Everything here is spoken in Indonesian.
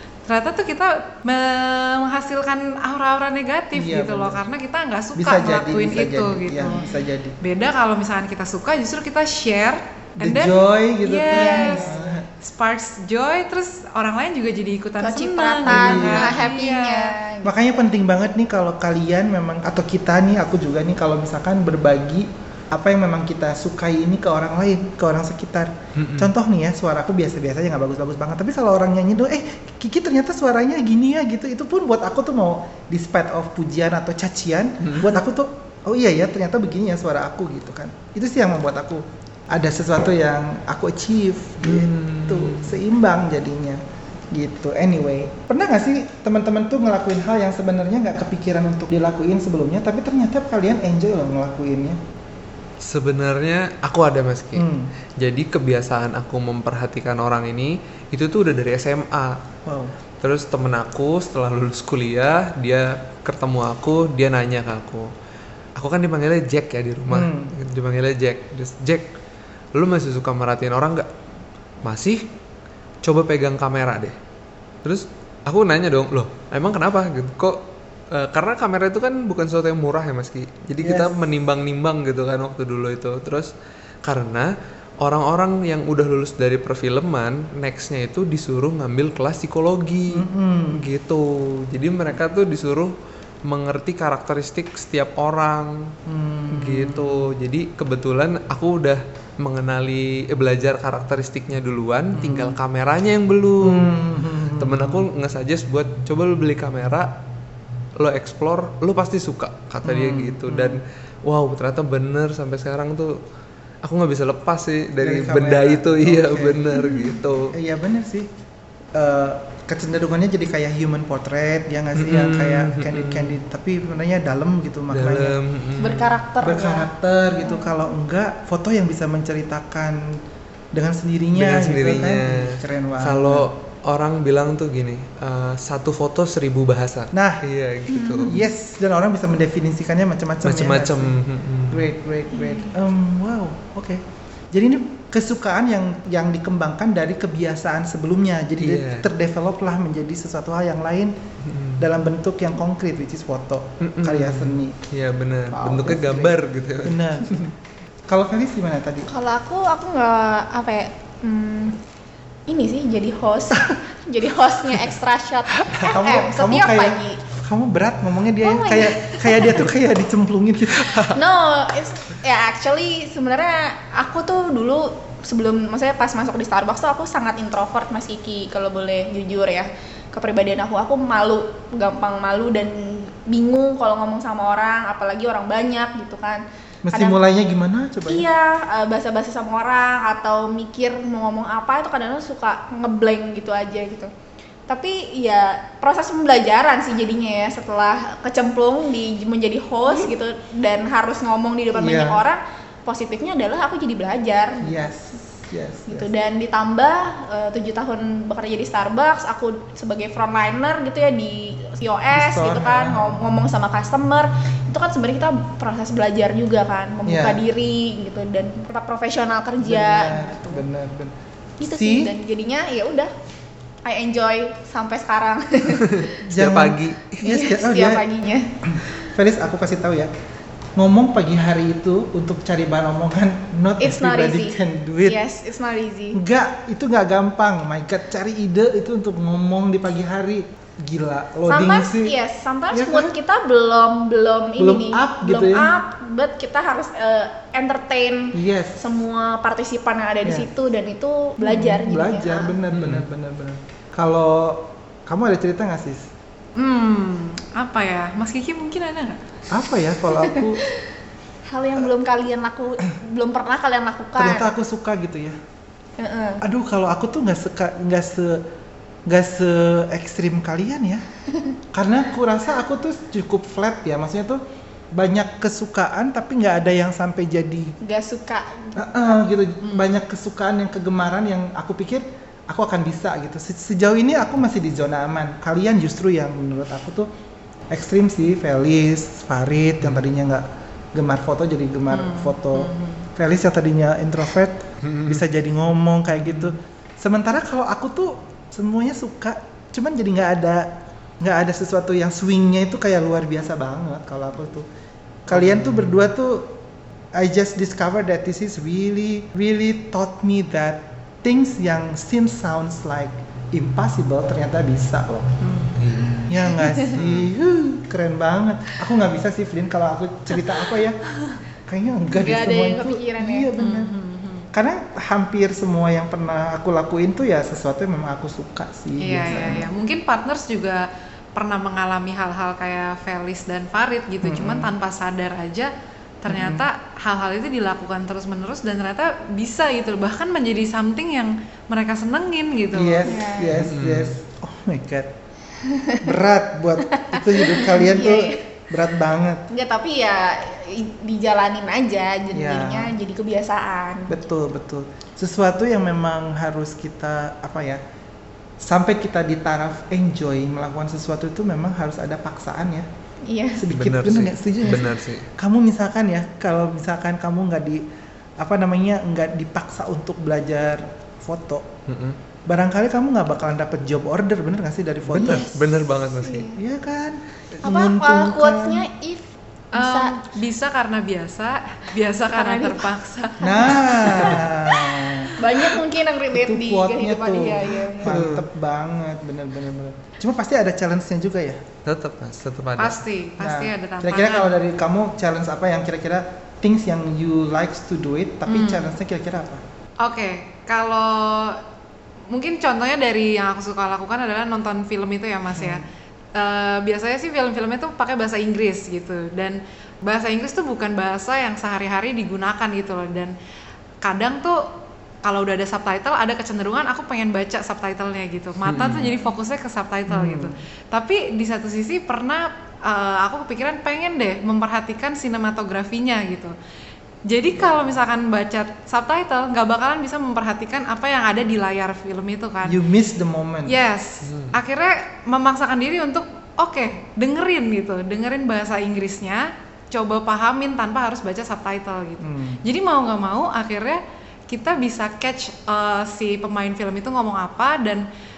ternyata tuh kita me- menghasilkan aura-aura negatif Iya, gitu loh bener. karena kita nggak suka bisa jadi ngelakuin bisa itu jadi gitu ya, bisa jadi beda kalau misalkan kita suka justru kita share the joy gitu yes, kan sparks joy terus orang lain juga jadi ikutan senang gitu Iya. kan. happy-nya. Iya. makanya penting banget nih kalau kalian memang atau kita nih aku juga nih kalau misalkan berbagi apa yang memang kita sukai ini ke orang lain ke orang sekitar. Mm-mm. contoh nih ya suara aku biasa-biasa aja nggak bagus-bagus banget. Tapi kalau orang nyanyi dong eh Kiki ternyata suaranya gini ya gitu. Itu pun buat aku tuh mau despite of pujian atau cacian buat aku tuh oh iya ya ternyata begini ya suara aku gitu kan. Itu sih yang membuat aku ada sesuatu yang aku achieve gitu. Seimbang jadinya gitu. Anyway pernah nggak sih teman-teman tuh ngelakuin hal yang sebenarnya nggak kepikiran untuk dilakuin sebelumnya tapi ternyata kalian enjoy loh ngelakuinnya Sebenarnya aku ada Mas Ki. Hmm. Jadi kebiasaan aku memperhatikan orang ini itu tuh udah dari SMA. wow Terus temen aku setelah lulus kuliah dia ketemu aku dia nanya ke aku. Aku kan dipanggilnya Jack ya di rumah. Hmm. Dipanggilnya Jack. Terus Jack, lu masih suka merhatiin orang nggak? Masih. Coba pegang kamera deh. Terus aku nanya dong, loh emang kenapa? Gitu. Kok eh, karena kamera itu kan bukan sesuatu yang murah ya Mas Ki. Jadi kita Yes. menimbang-nimbang gitu kan waktu dulu itu. Terus karena orang-orang yang udah lulus dari perfilman, nextnya itu disuruh ngambil kelas psikologi Mm-mm. gitu. Jadi mereka tuh disuruh mengerti karakteristik setiap orang Hmm. gitu. Jadi kebetulan aku udah mengenali eh, belajar karakteristiknya duluan, tinggal kameranya yang belum. Hmm. Temen aku nge-suggest buat coba lu beli kamera, lo explore, lo pasti suka kata dia Hmm, gitu. Dan wow ternyata bener sampai sekarang tuh aku nggak bisa lepas sih dari, Dari benda kamera. itu iya Oke. bener gitu. Iya bener sih. Eh, kecenderungannya jadi kayak human portrait ya nggak sih yang Mm-mm, kayak mm-mm. candid candid tapi sebenarnya dalam gitu maknanya Dalam mm. berkarakter ya. berkarakter gitu kalau enggak foto yang bisa menceritakan dengan sendirinya dengan gitu sendirinya. kan keren banget Kalau orang bilang tuh gini, eh, satu foto seribu bahasa. nah Iya gitu. yes dan orang bisa mendefinisikannya macam-macam ya sih? mm-mm. great great great Um, wow oke jadi ini kesukaan yang yang dikembangkan dari kebiasaan sebelumnya jadi dia terdevelop lah menjadi sesuatu hal yang lain Mm-mm. dalam bentuk yang konkret which is foto Mm-mm. karya seni Iya bener. Wow, Bentuknya gambar gitu. benar kalau Felis gimana tadi Kalau aku aku nggak apa ya hmm, ini sih jadi host jadi hostnya extra shot FM setiap kayak pagi. kamu berat ngomongnya dia Oh kayak kayak dia tuh kayak dicemplungin gitu No, it's, ya actually sebenarnya aku tuh dulu sebelum maksudnya pas masuk di Starbucks tuh aku sangat introvert Mas Kiki kalau boleh jujur ya. Kepribadian aku aku malu, gampang malu dan bingung kalau ngomong sama orang, apalagi orang banyak gitu kan. Mesti Kadang- mulainya gimana coba ya? Iya, eh, basa-basi sama orang atau mikir mau ngomong apa itu kadang-kadang suka ngeblank gitu aja gitu. Tapi ya proses pembelajaran sih jadinya ya setelah kecemplung di menjadi host gitu dan harus ngomong di depan Iya. banyak orang, positifnya adalah aku jadi belajar yes yes gitu yes. dan ditambah eh, tujuh tahun bekerja di Starbucks aku sebagai frontliner gitu ya di Di COS store, gitu kan ya. ngom- ngomong sama customer itu kan sebenarnya kita proses belajar juga kan membuka Iya. diri gitu dan tetap profesional kerja benar gitu benar benar gitu See? sih dan jadinya ya udah I enjoy sampai sekarang Setiap pagi. Iya, oh, setiap dia- paginya Felis aku kasih tahu ya ngomong pagi hari itu untuk cari bahan omongan not it's not everybody easy can do it yes it's not easy Enggak, itu nggak gampang. My God, cari ide itu untuk ngomong di pagi hari. Gila, loading sometimes sih. yes sometimes Iya mood kan? kita belum belum, Belum ini nih up belum gitu ya. up but kita harus eh, entertain Yes. semua partisipan yang ada di Iya. situ dan itu belajar Hmm, jadinya. Belajar, benar, benar, benar, benar. Kalau kamu ada cerita nggak sih? Hmm, apa ya? Mas Kiki mungkin ada nggak? Apa ya kalau aku hal yang belum kalian laku belum pernah kalian lakukan ternyata aku suka gitu ya. Heeh. Aduh, kalau aku tuh nggak suka, nggak se nggak se ekstrim kalian ya. Karena aku rasa aku tuh cukup flat ya. Maksudnya tuh banyak kesukaan tapi nggak ada yang sampai jadi nggak suka Heeh, gitu banyak kesukaan yang kegemaran yang aku pikir aku akan bisa gitu Se- sejauh ini aku masih di zona aman kalian justru yang menurut aku tuh ekstrim sih Felis Farid yang tadinya nggak gemar foto jadi gemar foto. Felis yang tadinya introvert bisa jadi ngomong kayak gitu. Sementara kalau aku tuh semuanya suka cuman jadi nggak ada nggak ada sesuatu yang swingnya itu kayak luar biasa banget kalau aku tuh. Kalian tuh berdua tuh I just discovered that this is really really taught me that things yang seem sounds like impossible ternyata bisa loh ya nggak sih keren banget aku nggak bisa sih Flynn kalau aku cerita apa ya kayaknya enggak deh Nggak ada semua yang itu kepikiran ya. iya benar karena hampir semua yang pernah aku lakuin tuh ya sesuatu yang memang aku suka sih Iya iya iya. Mungkin partners juga pernah mengalami hal-hal kayak Felis dan Farid gitu. Cuman tanpa sadar aja ternyata hal-hal itu dilakukan terus-menerus dan ternyata bisa gitu. Bahkan menjadi something yang mereka senengin gitu. Yes, Iya. yes, yes. Oh my god. Berat buat itu hidup kalian Iya, tuh iya. berat banget. Enggak, tapi ya dijalanin aja Ya. jadinya jadi kebiasaan. Betul, betul. Sesuatu yang memang harus kita apa ya? Sampai kita di taraf enjoy melakukan sesuatu itu memang harus ada paksaan ya. Iya. Sedikit Benar sih. nggak? Setuju sih? Benar sih. Kamu misalkan ya, kalau misalkan kamu nggak di apa namanya nggak dipaksa untuk belajar foto, Mm-mm. Barangkali kamu nggak bakalan dapet job order bener nggak sih dari foto? Bener, bener banget sih. Iya kan? Apa uh, quotes-nya if bisa bisa karena biasa, biasa karena Karena terpaksa. Nah, banyak mungkin yang relate di kehidupan tuh dia ya. mantep banget, bener-bener. bener. Cuma pasti ada challenge-nya juga ya. Tetap mas, tetap ada. Pasti, pasti Nah, ada tantangan. Kira-kira kalau dari kamu challenge apa yang kira-kira things yang you likes to do it, tapi Hmm. challenge-nya kira-kira apa? Oke, kalau mungkin contohnya dari yang aku suka lakukan adalah nonton film itu ya Mas ya. Eh, biasanya sih film-filmnya tuh pakai bahasa Inggris gitu. Dan bahasa Inggris tuh bukan bahasa yang sehari-hari digunakan gitu loh. Dan kadang tuh kalau udah ada subtitle ada kecenderungan aku pengen baca subtitlenya gitu. Mata tuh jadi fokusnya ke subtitle gitu. Tapi di satu sisi pernah eh, aku kepikiran pengen deh memperhatikan sinematografinya gitu jadi kalau misalkan baca subtitle nggak bakalan bisa memperhatikan apa yang ada di layar film itu kan You miss the moment. Yes, akhirnya memaksakan diri untuk oke dengerin gitu, dengerin bahasa Inggrisnya, coba pahamin tanpa harus baca subtitle gitu. Hmm. Jadi mau nggak mau akhirnya kita bisa catch uh, si pemain film itu ngomong apa dan